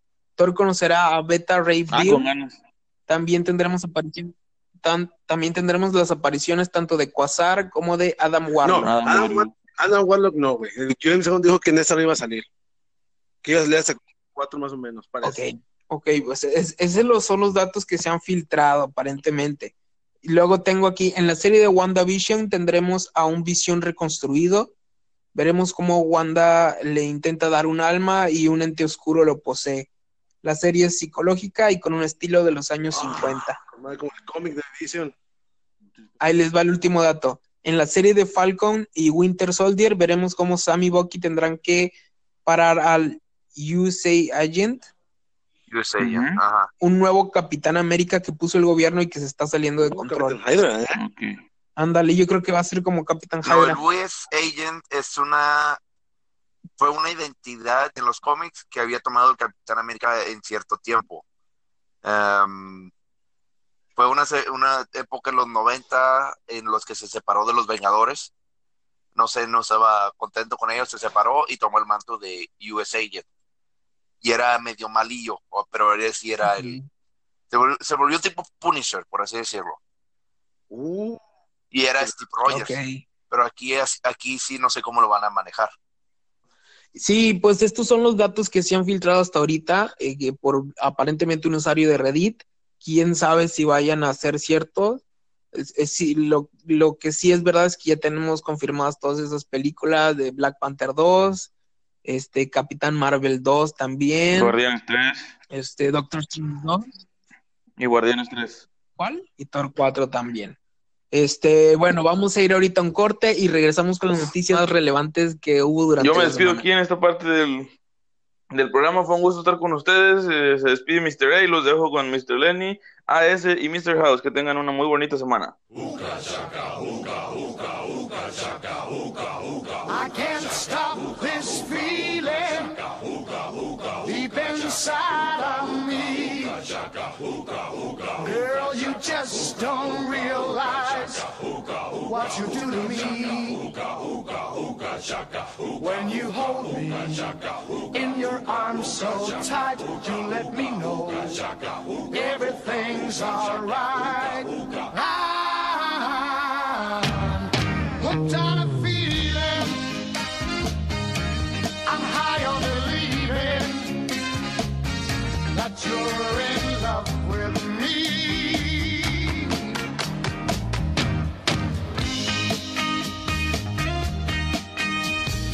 Thor conocerá a Beta Ray Ah, Bill. con ganas. También tendremos aparición, tan- también tendremos las apariciones tanto de Quasar como de Adam Warlock. No, Adam, bueno. War- Adam Warlock no, güey. El James Gunn dijo que en esta no iba a salir. Que iba a salir hasta cuatro más o menos, parece. Ok, ok, pues es- esos los- son los datos que se han filtrado aparentemente. Y luego tengo aquí, en la serie de WandaVision tendremos a un Visión reconstruido. Veremos cómo Wanda le intenta dar un alma y un ente oscuro lo posee. La serie es psicológica y con un estilo de los años 50. Como el cómic de Vision. Ahí les va el último dato. En la serie de Falcon y Winter Soldier veremos cómo Sam y Bucky tendrán que parar al USA Agent, USA, Ujú. ajá. un nuevo Capitán América que puso el gobierno y que se está saliendo de control. Captain Hydra, ¿eh? Ándale, yo creo que va a ser como Capitán del Hydra. US Agent es una fue una identidad en los cómics que había tomado el Capitán América en cierto tiempo. Em, fue una, una época en los 90 en los que se separó de los Vengadores. No sé, no estaba contento con ellos, se separó y tomó el manto de US Agent. Y era medio malillo, pero él sí era el... Se volvió, se volvió tipo Punisher, por así decirlo. Uh, Y era Steve Rogers. Pero aquí, es, aquí sí no sé cómo lo van a manejar. Sí, pues estos son los datos que se han filtrado hasta ahorita eh, que por aparentemente un usuario de Reddit. Quién sabe si vayan a ser ciertos. Es- es- sí, lo, lo que sí es verdad es que ya tenemos confirmadas todas esas películas de Black Panther 2, este Capitán Marvel 2 también, Guardianes 3 este Doctor Strange 2, y Guardianes 3. ¿cuál? Y Thor 4 también. Este, bueno, vamos a ir ahorita a un corte y regresamos con las noticias más relevantes que hubo durante Yo me la despido semana. aquí en esta parte del, del programa. Fue un gusto estar con ustedes. Eh, se despide Mr. A y los dejo con Mr. Lenny, AS y Mr. House. Que tengan una muy bonita semana. I can't stop inside of me. Girl, you just don't realize what you do to me. When you hold me in your arms so tight, you let me know everything's alright. You're in love with me.